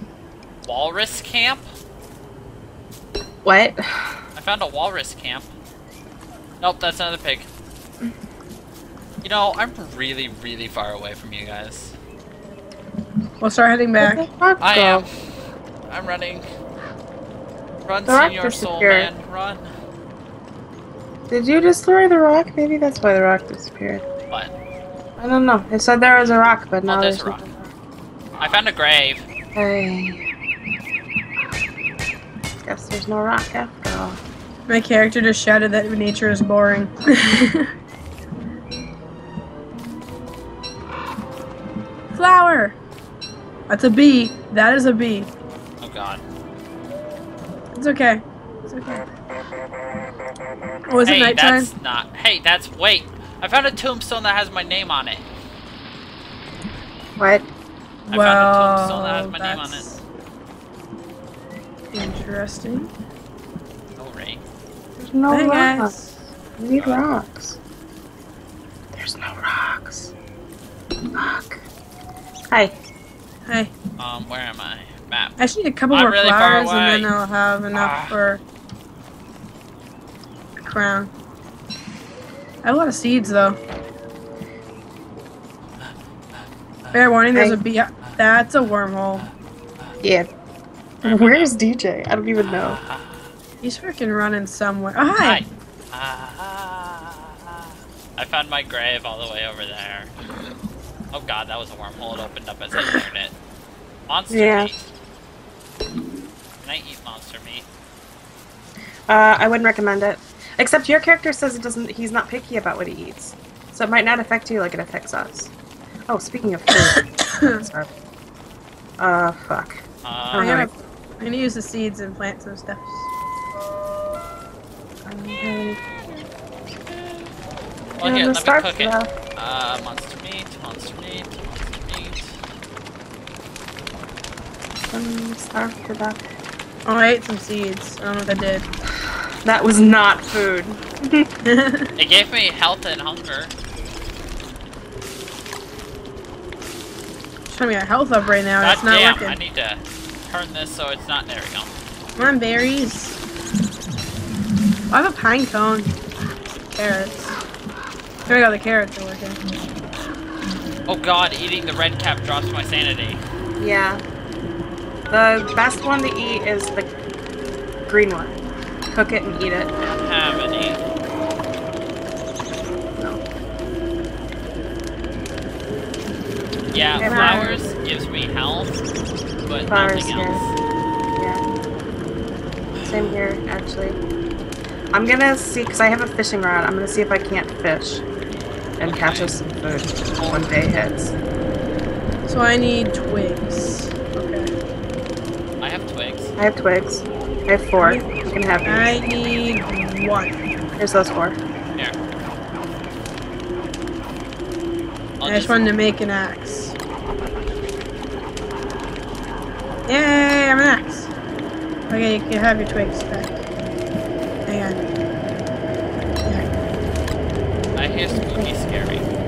Walrus camp? What? I found a walrus camp. Nope, that's another pig. You know, I'm really, really far away from you guys. We'll start heading back. Where'd the rock I go? am. I'm running. Run, The rock senior soul disappeared. man, run. Did you destroy the rock? Maybe that's why the rock disappeared. What? I don't know. It said there was a rock, but oh, now Oh, there's there's a rock. I found a grave. Hey. Guess there's no rock after all. My character just shouted that nature is boring. Flower! That's a bee. That is a bee. Oh god. It's okay. It's okay. Oh, is it hey, nighttime? that's not. Hey, that's. Wait. I found a tombstone that has my name on it. What? I well, found a tombstone that has my name on it. That's Interesting. Oh, Ray. There's no Hey, rocks. guys. We need rocks. There's no rocks. Fuck. Hi. Hey, Um, where am I? Map. I just need a couple I'm more really flowers and then. I'll have enough Ah. for a crown. I have a lot of seeds though. Fair warning, there's a bee. That's a wormhole. Yeah. Where's DJ? I don't even know. He's freaking running somewhere. Oh, hi. Hi. I found my grave all the way over there. Oh god, that was a wormhole. It opened up as I turned it. Monster Yeah. meat. Can I eat monster meat? Uh, I wouldn't recommend it. Except your character says it doesn't. He's not picky about what he eats, so it might not affect you like it affects us. Oh, speaking of food. Sorry. Uh, fuck. Uh, I Okay. gotta, I'm gonna use the seeds and plant some stuff. Okay. well, I'm here, let me start cook it. Uh, monster meat, monster meat, monster meat. I'm starved to death. Oh, I ate some seeds. I don't know what that did. That was not food. It gave me health and hunger. trying to get health up right now. and God it's not damn, working. I need to turn this so it's not. There we go. Come on, berries. I have a pine cone. Carrots. There we go, the carrots are working. Oh god, eating the red cap drops my sanity. Yeah. The best one to eat is the green one. Cook it and eat it. I don't have any. No. Yeah, Yeah, flowers gives me health, but Flowers, nothing yeah. else. Yeah. Same here, actually. I'm gonna see, because I have a fishing rod, I'm gonna see if I can't fish and catch us some food when day hits. So I need twigs. Okay. I have twigs. I have twigs. I have four. You can have these. I need one. Here's those four. Here. I'll I just wanted to make an axe. Yay, I'm an axe. Okay, you can have your twigs back. Hang on. Yeah. I hear spooky scary.